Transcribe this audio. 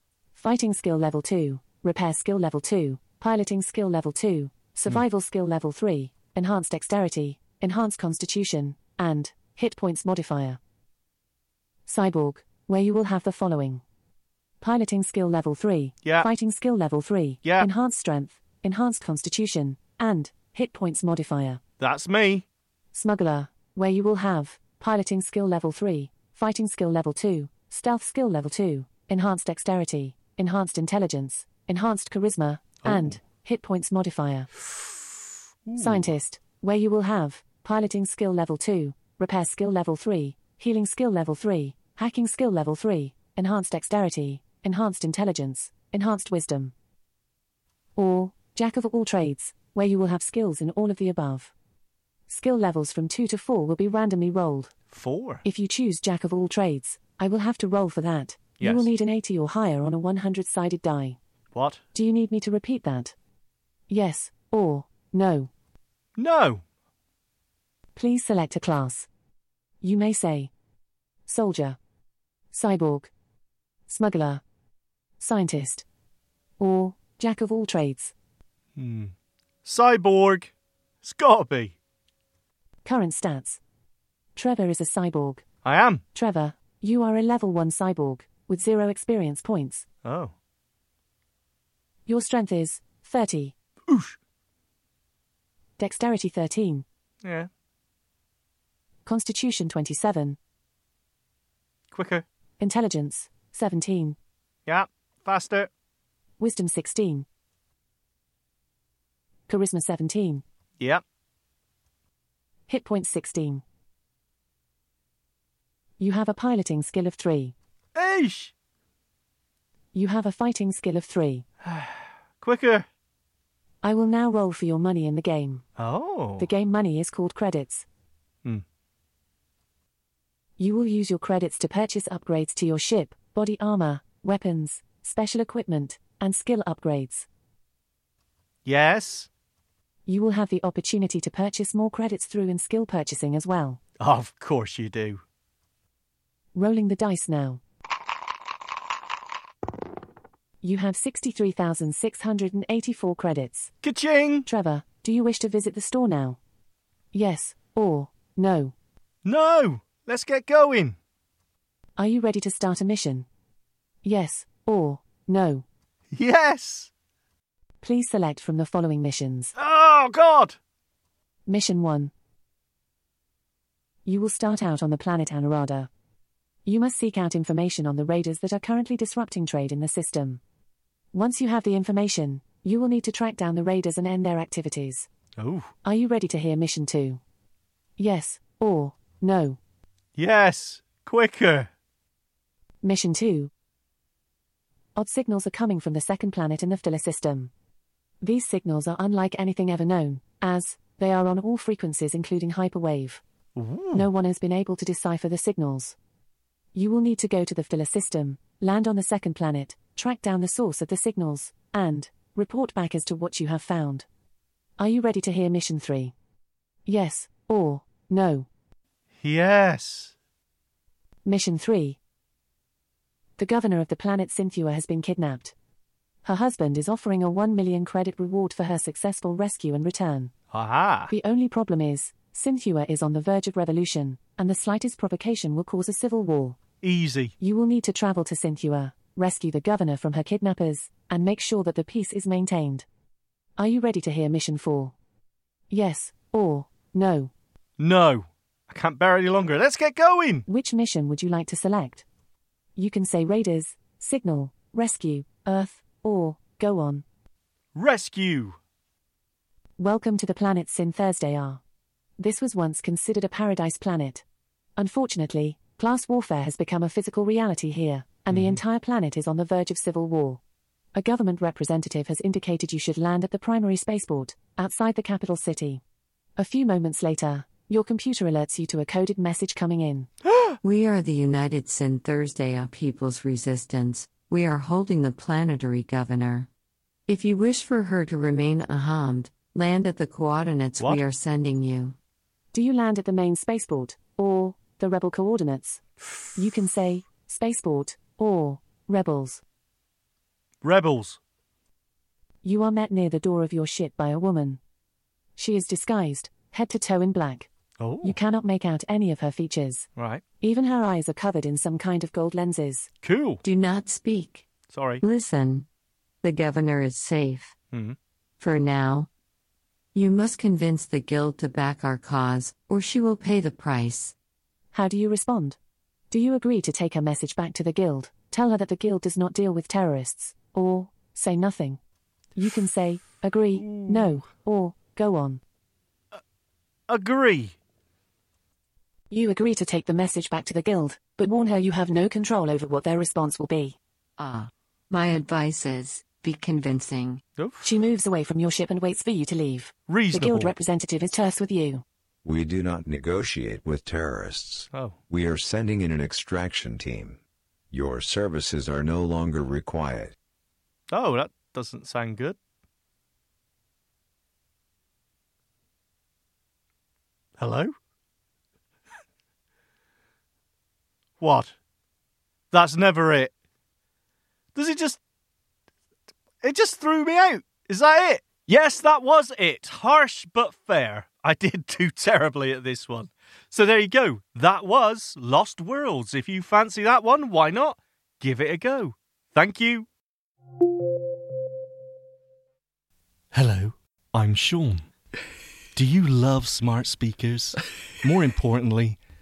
Fighting skill level 2, repair skill level 2, piloting skill level 2, survival skill level 3, enhanced dexterity, enhanced constitution, and hit points modifier. Cyborg, where you will have the following piloting skill level 3, Yeah. fighting skill level 3, Yeah. enhanced strength, enhanced constitution, and hit points modifier. That's me. Smuggler, where you will have piloting skill level 3, fighting skill level 2, stealth skill level 2, enhanced dexterity, enhanced intelligence, enhanced charisma, and hit points modifier. Mm. Scientist, where you will have piloting skill level 2, repair skill level 3, healing skill level 3, hacking skill level 3, enhanced dexterity, enhanced intelligence, enhanced wisdom. Or, jack of all trades, where you will have skills in all of the above. Skill levels from 2 to 4 will be randomly rolled. Four. If you choose Jack of all trades, I will have to roll for that. You will Yes. need an 80 or higher on a 100 sided die. What? Do you need me to repeat that? Yes, or no. No. Please select a class. You may say Soldier, Cyborg, Smuggler, Scientist, or Jack of all trades. Hmm. Cyborg. It's gotta be. Current stats Trevor is a cyborg. I am. Trevor, you are a level 1 cyborg, with zero experience points. Oh. Your strength is 30, Oosh. dexterity 13, Yeah. constitution 27, Quicker. intelligence 17, Yeah. Faster. wisdom 16, charisma 17, Yeah. hit points 16, You have a piloting skill of 3. Eish! You have a fighting skill of 3. Quicker. I will now roll for your money in the game. Oh. The game money is called credits. Hmm. You will use your credits to purchase upgrades to your ship, body armor, weapons, special equipment, and skill upgrades. Yes. You will have the opportunity to purchase more credits through in skill purchasing as well. Of course you do. Rolling the dice now. You have 63,684 credits. Ka-ching! Trevor, do you wish to visit the store now? Yes, or no. No! Let's get going. Are you ready to start a mission? Yes, or no. Yes! Please select from the following missions. Oh, God! Mission 1 You will start out on the planet Anurada. You must seek out information on the raiders that are currently disrupting trade in the system. Once you have the information, you will need to track down the raiders and end their activities. Oh. Are you ready to hear Mission 2? Yes, or no. Yes. Quicker. Mission 2 Odd signals are coming from the second planet in the Phila system. These signals are unlike anything ever known, as they are on all frequencies, including hyperwave. Ooh. No one has been able to decipher the signals. You will need to go to the Phila system, land on the second planet, track down the source of the signals, and report back as to what you have found. Are you ready to hear Mission 3? Yes, or no. Yes. Mission 3 The governor of the planet Cynthua has been kidnapped. Her husband is offering a 1 million credit reward for her successful rescue and return. Aha. The only problem is, Cynthua is on the verge of revolution, and the slightest provocation will cause a civil war. Easy. You will need to travel to Cynthua, rescue the governor from her kidnappers, and make sure that the peace is maintained. Are you ready to hear Mission 4? Yes, or no. No. I can't bear any longer. Let's get going. Which mission would you like to select? You can say Raiders, Signal, Rescue, Earth, or Go On. Rescue. Welcome to the planet Sin Thursday R. This was once considered a paradise planet. Unfortunately, class warfare has become a physical reality here, and the entire planet is on the verge of civil war. A government representative has indicated you should land at the primary spaceport, outside the capital city. A few moments later, your computer alerts you to a coded message coming in. We are the United Sin Thursday A People's Resistance. We are holding the planetary governor. If you wish for her to remain unharmed, land at the coordinates What? we are sending you. Do you land at the main spaceport or the rebel coordinates? You can say spaceport or rebels. Rebels. You are met near the door of your ship by a woman. She is disguised, head to toe in black. Oh. You cannot make out any of her features. Right. Even her eyes are covered in some kind of gold lenses. Cool. Do not speak. Sorry. Listen. The governor is safe. Hmm. For now. You must convince the guild to back our cause, or she will pay the price. How do you respond? Do you agree to take her message back to the guild, tell her that the guild does not deal with terrorists, or say nothing? You can say, agree, no, or go on. Agree. You agree to take the message back to the guild, but warn her you have no control over what their response will be. Ah. My advice is be convincing. Oof. She moves away from your ship and waits for you to leave. The Reasonable. guild representative is terse with you. We do not negotiate with terrorists. oh. We are sending in an extraction team. Your services are no longer required. Oh, that doesn't sound good. Hello? what? That's never it. Does it just. It just threw me out. Is that it? Yes, that was it. Harsh but fair. I did do terribly at this one. So there you go. That was Lost Worlds. If you fancy that one, why not? Give it a go. Thank you. Hello, I'm Sean. Do you love smart speakers? More importantly,